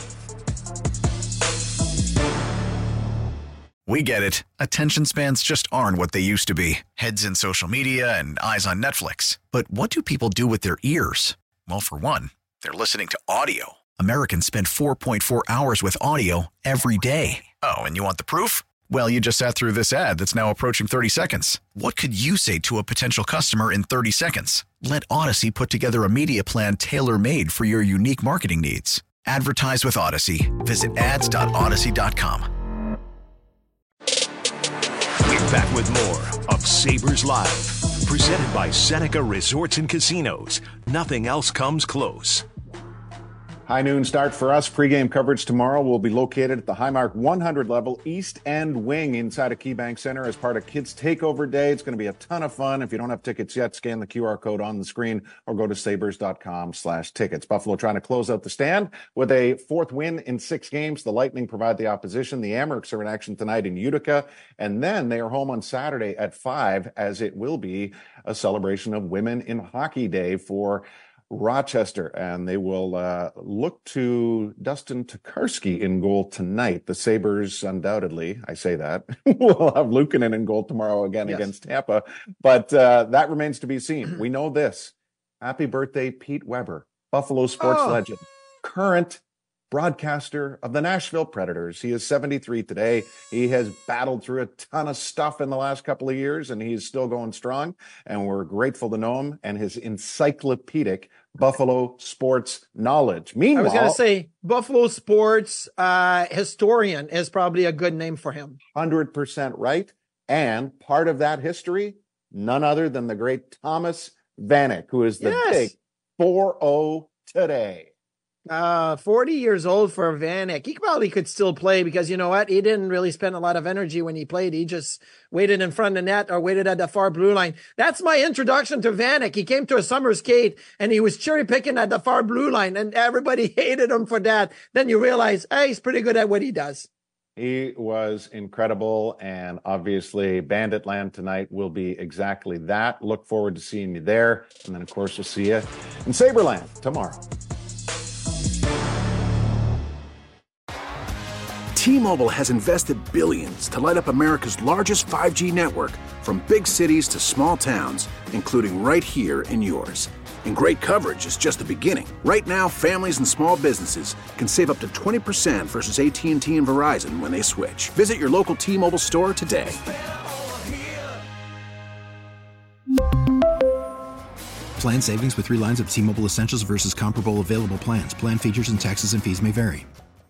We get it. Attention spans just aren't what they used to be heads in social media and eyes on Netflix. But what do people do with their ears? Well, for one, they're listening to audio. Americans spend 4.4 hours with audio every day. Oh, and you want the proof? Well, you just sat through this ad that's now approaching 30 seconds. What could you say to a potential customer in 30 seconds? Let Audacy put together a media plan tailor made for your unique marketing needs. Advertise with Audacy. Visit ads.audacy.com. back with more of Sabres Live, presented by Seneca Resorts and Casinos. Nothing else comes close. High noon start for us. Pre-game coverage tomorrow will be located at the Highmark 100 level East End Wing inside of KeyBank Center as part of Kids Takeover Day. It's going to be a ton of fun. If you don't have tickets yet, scan the QR code on the screen or go to sabres.com slash tickets. Buffalo trying to close out the stand with a fourth win in six games. The Lightning provide the opposition. The Amerks are in action tonight in Utica. And then they are home on Saturday at five as it will be a celebration of Women in Hockey Day for Rochester, and they will uh, look to Dustin Tokarski in goal tonight. The Sabres, undoubtedly, I say that, will have Luukkonen in goal tomorrow again Yes. against Tampa, but uh, that remains to be seen. We know this. Happy birthday, Pete Weber, Buffalo sports Oh. legend, current broadcaster of the Nashville Predators. He is 73 today. He has battled through a ton of stuff in the last couple of years, and he's still going strong. And we're grateful to know him and his encyclopedic Buffalo sports knowledge. Meanwhile, I was going to say Buffalo sports uh, historian is probably a good name for him. 100% right. And part of that history, none other than the great Thomas Vanek, who is the Yes. big 4 0 today. Uh, 40 years old for Vanek. He probably could still play because you know what? He didn't really spend a lot of energy when he played. He just waited in front of the net or waited at the far blue line. That's my introduction to Vanek. He came to a summer skate and he was cherry picking at the far blue line and everybody hated him for that. Then you realize, hey, he's pretty good at what he does. He was incredible. And obviously, Bandit Land tonight will be exactly that. Look forward to seeing you there. And then, of course, we'll see you in Saberland tomorrow. T-Mobile has invested billions to light up America's largest 5G network from big cities to small towns, including right here in yours. And great coverage is just the beginning. Right now, families and small businesses can save up to 20% versus AT&T and Verizon when they switch. Visit your local T-Mobile store today. Plan savings with three lines of T Mobile Essentials versus comparable available plans. Plan features and taxes and fees may vary.